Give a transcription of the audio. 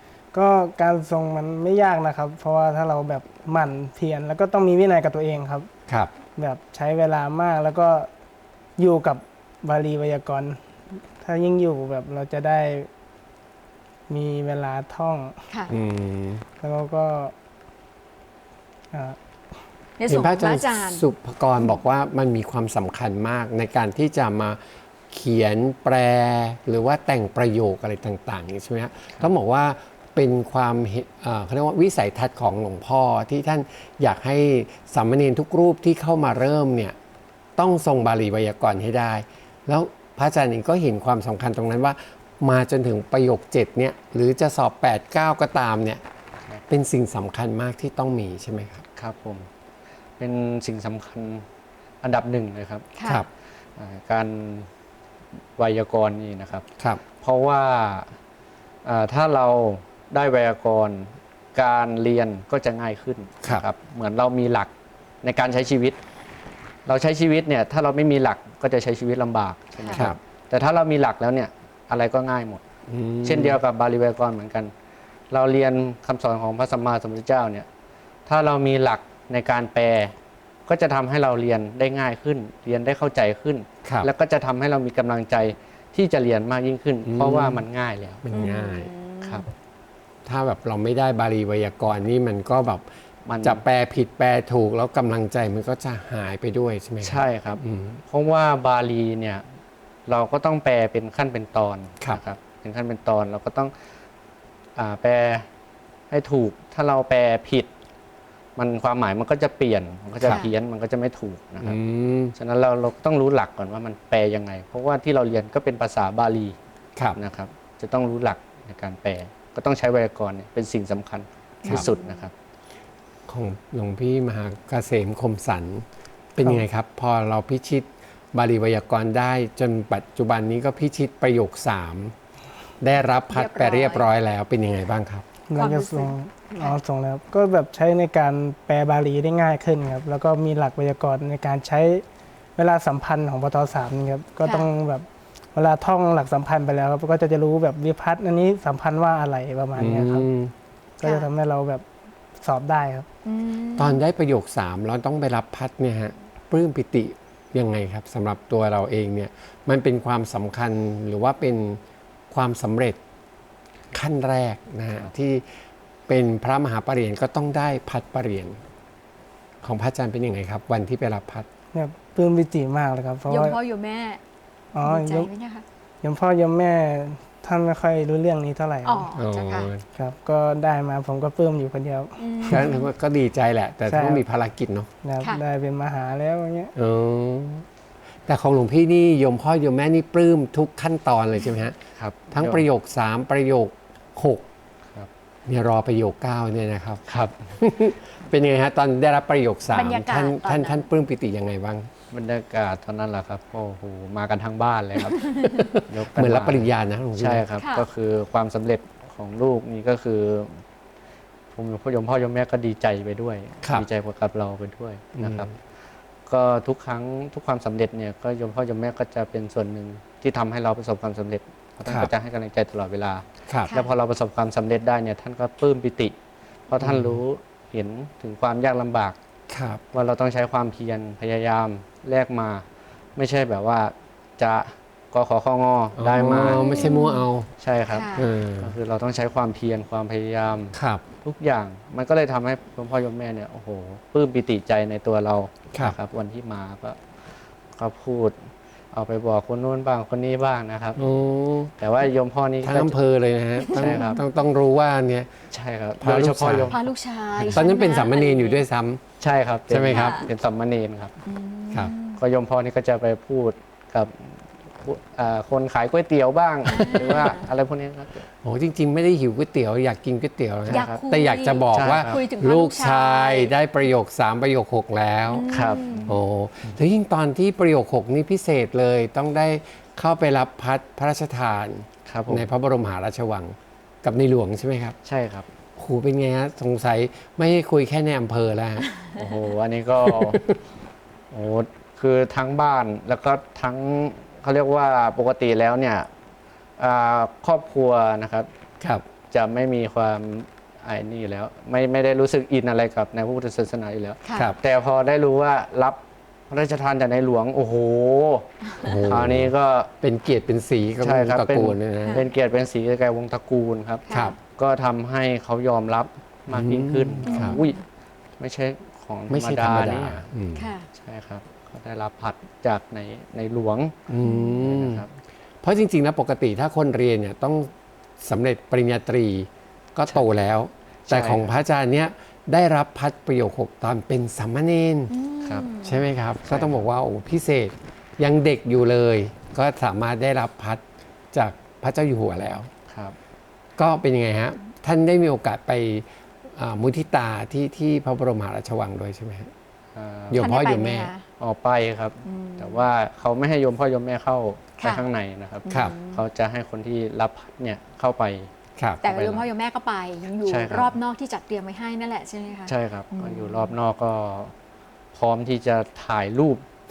ก็การทรงมันไม่ยากนะครับ เพราะว่าถ้าเราแบบหมั่นเพียรแล้วก็ต้องมีวินัยกับตัวเองครับ ครับ แบบใช้เวลามากแล้วก็ อยู่กับบาลีไวยากรณ์ ถ้ายิ่งอยู่แบบเราจะได้มีเวลาท่อง ค่ะ อืมแล้วก็อ่าในส่วนของพระอาจารเห็นพระอาจารย์ย์ สุภกรบอกว่ามันมีความสำคัญมากในการที่จะมาเขียนแปล หรือว่าแต่งประโยคอะไรต่างๆอย่างนี้ใช่ไหมครับต้องบอกว่าเป็นความเห็นเอ่อเขาเรียกว่าวิสัยทัศน์ของหลวงพ่อที่ท่านอยากให้สามเณรทุกรูปที่เข้ามาเริ่มเนี่ย ต้องทรงบาลีไวยากรณ์ให้ได้ แล้วพระอาจารย์เองก็เห็นความสำคัญตรงนั้นว่า มาจนถึงประโยค7เนี่ยหรือจะสอบ 8 9 ก็ตามเนี่ยเป็นสิ่งสำคัญมากที่ต้องมีใช่ไหมครับครับผมเป็นสิ่งสำคัญอันดับหนึ่งเลยครับค่ะอ่าการไวยากรณ์นี่นะครับครับ เพราะว่าอ่าถ้าเราได้ไวยากรณ์การเรียนก็จะง่ายขึ้นครับนะเหมือนเรามีหลักในการใช้ชีวิต เราใช้ชีวิตเนี่ยถ้าเราไม่มีหลักก็จะใช้ชีวิตลำบากใช่ไหมคครัรับ บ แต่ถ้าเรามีหลักแล้วเนี่ยอะไรก็ง่ายหมด อืมเช่นเดียวกับบาลีไวยากรณ์เหมือนกัน เราเรียนคำสอนของพระสัมมาสัมพุทธเจ้าเนี่ยถ้าเรามีหลักในการแปล ก็จะทำให้เราเรียนได้ง่ายขึ้น เรียนได้เข้าใจขึ้น ครับ แล้วก็จะทำให้เรามีกำลังใจที่จะเรียนมากยิ่งขึ้น อืม เพราะว่ามันง่ายแล้วมันง่าย ครับ ถ้าแบบเราไม่ได้บาลีไวยากรณ์นี่มันก็แบบ มันจะแปลผิดแปลถูกแล้วกำลังใจมันก็จะหายไปด้วยใช่ไหมครับใช่ครับอืมเพราะว่าบาลีเนี่ยเราก็ต้องแปลเป็นขั้นเป็นตอนครับนะครับเป็นขั้นเป็นตอนเราก็ต้องอาแปลให้ถูก ถ้าเราแปลผิด มันความหมายมันก็จะเปลี่ยนมันก็จะค่ะเพี้ยนมันก็จะไม่ถูกนะครับอืมฉะนั้นเราเราต้องรู้หลักก่อนว่ามันแปลยังไง เพราะว่าที่เราเรียนก็เป็นภาษาบาลีครับนะครับ จะต้องรู้หลักในการแปลก็ต้องใช้ไวยากรณ์เนี่ยเป็นสิ่งสำคัญที่สุดนะครับ ของหลวงพี่มหาเกษมคมสันเป็นครับยังไงครับ พอเราพิชิตบาลีไวยากรณ์ได้จนปัจจุบันนี้ก็พิชิตประโยคสามได้รับพัดไปเรีเรียยบบร้ร้ออยยแล้วเป็นยังไงบ้างครับเราจะส่งอ๋อส่งแล้วก็แบบใช้ในการแปลบาลีได้ง่ายขึ้นครับ แล้วก็มีหลักไวยากรณ์ในการใช้เวลาสัมพันธ์ของปตสามนี่ครับก็ต้องแบบเวลาท่องหลักสัมพันธ์ไปแล้วครับก็จะจะรู้แบบวิพัฒน์อันนี้สัมพันธ์ว่าอะไรประมาณเนี้ยครับอืมก็จะทำให้เราแบบ สอบได้ครับอืมตอนได้ประโยคสามเราต้องไปรับพัดเนี่ยฮะปลื้มปิติยังไงครับสำหรับตัวเราเองเนี่ยมันเป็นความสำคัญหรือว่าเป็นความสำเร็จขั้นแรกนะฮะที่เป็นพระมหาปรริญญาก็ต้องได้พัดปรริญญาของพระอาจารย์เป็นยังไงครับ วันที่ไปรับพัดเนี่ยปลื้มปิติมากเลยครับเพราะโยมว่าพ่อโยมแม่อ๋อดีใจยมไหมเนี่ยคะยมพ่อยมแม่ ท่านไม่ค่อยรู้เรื่องนี้เท่าไหร่คอ๋รัอบเจ้าค่ะครับ ก็ได้มาผมก็ปลื้มอยู่คนเดียวอืม ก็ก็ดีใจแหละ แต่ใช่ ต้องมีภารกิจเนาะนะครับค่ะ ได้เป็นมหาแล้วอย่างเงี้ยเออแต่ของหลวงพี่นี่โยมพ่อโยมแม่นี่ปลื้มทุกขั้นตอนเลยใช่ไหมฮะ ครับทั้งประโยคสามประโยคหกครับเนี่ยรอประโยคเก้าเนี่ยนะครับ ครับ เป็นยังไงฮะตอนได้รับประโยคสาบมรรยากาศท่านตอนท่านนั้นท่านปลื้มปิติยังไงบ้าง บรรยากาศตอนนั้นแหละครับโอ้โหมากันทั้งบ้านเลยครับยกกัเหมือนรับาปริญญานะหลวงพี่ใช่ครับ ค่ะ ก็คือความสำเร็จของลูกนี่ก็คือผมพ่อยมพ่อยมแม่ก็ดีใจไปด้วยดีใจกับเราไปด้วยนะครับก็ทุกครั้งทุกความสำเร็จเนี่ยก็ยมพ่อยมแม่ก็จะเป็นส่วนหนึ่งที่ทำให้เราประสบความสำเร็จท่านก็จะให้กำลังใจตลอดเวลา ครับค่ะแล้วพอเราประสบความสำเร็จได้เนี่ยท่านก็ปลื้มปิติ เพราะท่านรู้ เห็นถึงความยากลำบาก ครับ ว่าเราต้องใช้ความเพียรพยายามแลกมา ไม่ใช่แบบว่าจะกขอข้องอได้มาอ๋อไม่ใช่มั่วเอาใช่ครับค่ะเออก็คือเราต้องใช้ความเพียรความพยายาม ครับ ทุกอย่างมันก็เลยทำให้หลวงพ่อยมแม่เนี่ยโอ้โหปลื้มปิติใจในตัวเราครับ นะครับวันที่มาก็ก็พูด เอาไปบอกคนโน้นบ้างคนนี้บ้างนะครับ โอ้แต่ว่ายมพ่อนี่ทั้งก็ อำเภอเลยนะฮะต้องใช่ครับ ต้องต้องรู้ว่าเนี่ย ใช่ครับพระโดยเฉพาะลูกชายยมพาลูกชายตอนนั้นเป็นใช่สามไหเณรอยู่ด้วยซ้ำ ใช่ครับเป็นใช่ไหมครับ เป็นสัมมาเนรครับ อืม ครับ ก็ยมพ่อนี่ก็จะไปพูดกับ ผู้อ่าคนขายก๋วยเตี๋ยวบ้าง หรือว่าอะไรพวกนี้ครับ โอ้จริง ๆ ไม่ได้หิวก๋วยเตี๋ยวอยากกินก๋วยเตี๋ยวนะอยากฮะคุยแต่อยากจะบอกว่า ใช่ครับ คุยถึงพระลูกชายได้ประโยคสามประโยคหกแล้ว ครับ โอ้แล้วยิ่งตอนที่ประโยคหกนี่พิเศษเลยต้องได้เข้าไปรับพัดพระราชทาน ครับผมในพระบรมมหาราชวังกับในหลวงใช่ไหมครับใช่ครับครูเป็นไงฮะสงสัยไม่ให้คุยแค่ในอำเภอแล้วฮะ โอ้โห อันนี้ก็ โอ้โหคือทั้งบ้านแล้วก็ทั้ง เขาเรียกว่าปกติแล้วเนี่ยอ่าครอบครัวนะครับครับจะไม่มีความไอ้นี่อยู่แล้ว ไม่ไม่ได้รู้สึกอินอะไรกับในพระพุทธศาสนาอยู่แล้วค่ะครับแต่พอได้รู้ว่ารับพระราชทานจากในหลวง โอ้โหโอ้โหคราวนี้ก็เป็นเกียรติเป็นสีกับใช่ครับตระกูลเลยนะเป็นเกียรติเป็นสีแก่วงศ์ตระกูลครับครับ ก็ทำให้เขายอมรับมากยิ่งขึ้นอืมครับอุ้ยไม่ใช่ของธรไม่รมใช่ธรดารมดานี่อืมค่ะใช่ครับเขา ได้รับผัดจากในในหลวงอืมนะครับเพราะจริงๆแล้วปกติถ้าคนเรียนเนี่ยต้องสำเร็จปริญญาตรีก็โตแล้ว แต่ของพระอาจารย์เนี่ยได้รับพัดประโยคหกตอนเป็นสามเณรครับ ใช่ไหมครับใช่ก็ต้องบอกว่าโอ้พิเศษยังเด็กอยู่เลย ก็สามารถได้รับพัดจากพระเจ้าอยู่หัวแล้ว ครับ ก็เป็นยังไงฮะ ท่านได้มีโอกาสไปอ่ามุทิตาที่ที่พระบรมมหาราชวังด้วยใช่ไหมฮะ เอ่อโยมพ่อท่านโยได้มไปไหแม่คะ ออกไปครับ อืม แต่ว่าเขาไม่ให้โยมพ่อโยมแม่เข้าไปค่ะ ข้างในนะครับครับ เขาจะให้คนที่รับพัดเนี่ยเข้าไป ครับ แต่โยมพ่อโยมแม่ก็ไปยังอยู่ใช่ครับ รอบนอกที่จัดเตรียมไว้ให้นั่นแหละใช่ไหมคะ ใช่ครับอืม ก็อยู่รอบนอกก็ พร้อมที่จะถ่ายรูป